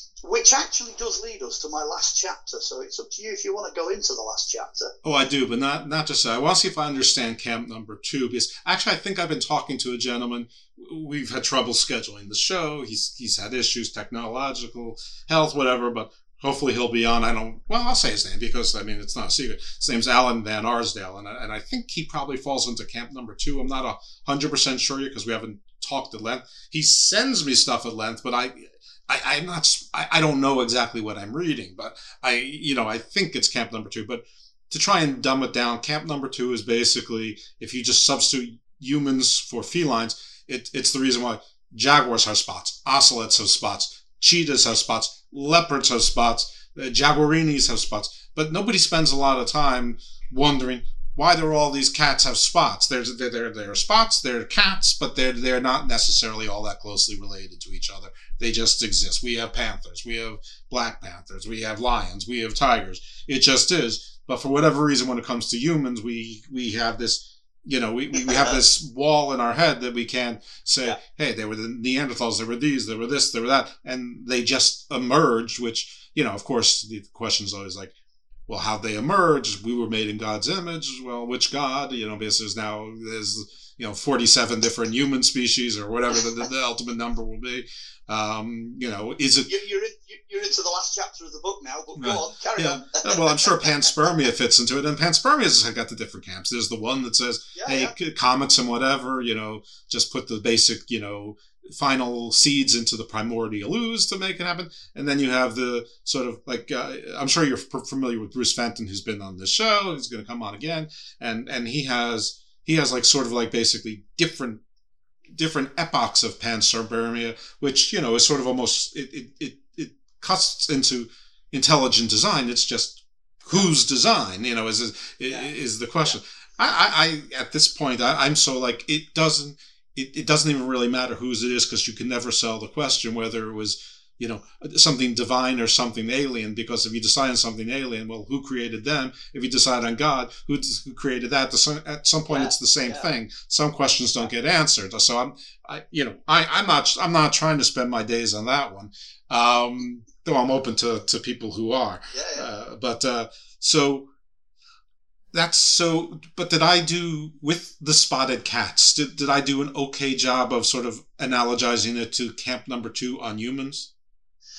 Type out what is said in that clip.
Which actually does lead us to my last chapter. So it's up to you if you want to go into the last chapter. Oh, I do, but not not just that. I want to see if I understand camp number two because actually I think I've been talking to a gentleman. We've had trouble scheduling the show. He's he's had issues, technological, health, whatever. But hopefully he'll be on. I don't. Well, I'll say his name because I mean it's not a secret. His name's Alan Van Arsdale, and I, and I think he probably falls into camp number two. I'm not a hundred percent sure yet because we haven't talked at length. He sends me stuff at length, but I. I, I'm not. I, I don't know exactly what I'm reading, but I, you know, I think it's camp number two. But to try and dumb it down, camp number two is basically if you just substitute humans for felines, it, it's the reason why jaguars have spots, ocelots have spots, cheetahs have spots, leopards have spots, uh, jaguarundis have spots, but nobody spends a lot of time wondering why do all these cats have spots. There's there there, there are spots, they're cats, but they're they're not necessarily all that closely related to each other. They just exist. We have panthers, we have black panthers, we have lions, we have tigers. It just is. But for whatever reason, when it comes to humans, we we have this you know, we, we have this wall in our head that we can say, yeah. hey, they were the Neanderthals, there were these, there were this, there were that, and they just emerged, which, you know, of course, the question is always like, well, how they emerged? We were made in God's image. Well, which God? You know, because there's now, there's, you know, 47 different human species or whatever the, the ultimate number will be. Um, you know, is it? You're, in, you're into the last chapter of the book now, but go on, carry yeah. on. well, I'm sure panspermia fits into it, and panspermia has got the different camps. There's the one that says, yeah, "Hey, yeah. comets and whatever, you know, just put the basic, you know, final seeds into the primordial ooze to make it happen. And then you have the sort of like uh, I'm sure you're familiar with Bruce Fenton, who's been on this show. He's going to come on again, and and he has he has like sort of like basically different different epochs of panspermia, which you know is sort of almost it it it, it cuts into intelligent design. It's just whose design, you know, is is, yeah. is the question. Yeah. I, I, at this point, I, I'm so like it doesn't it, it doesn't even really matter whose it is because you can never sell the question whether it was you know something divine or something alien because if you decide on something alien well who created them? If you decide on god who, who created that? At some point yeah, it's the same yeah. thing. Some questions don't get answered. So i'm i you know i i'm not i'm not trying to spend my days on that one um though i'm open to to people who are. Yeah, uh, but uh so that's so but did i do with the spotted cats did, did i do an okay job of sort of analogizing it to camp number two on humans?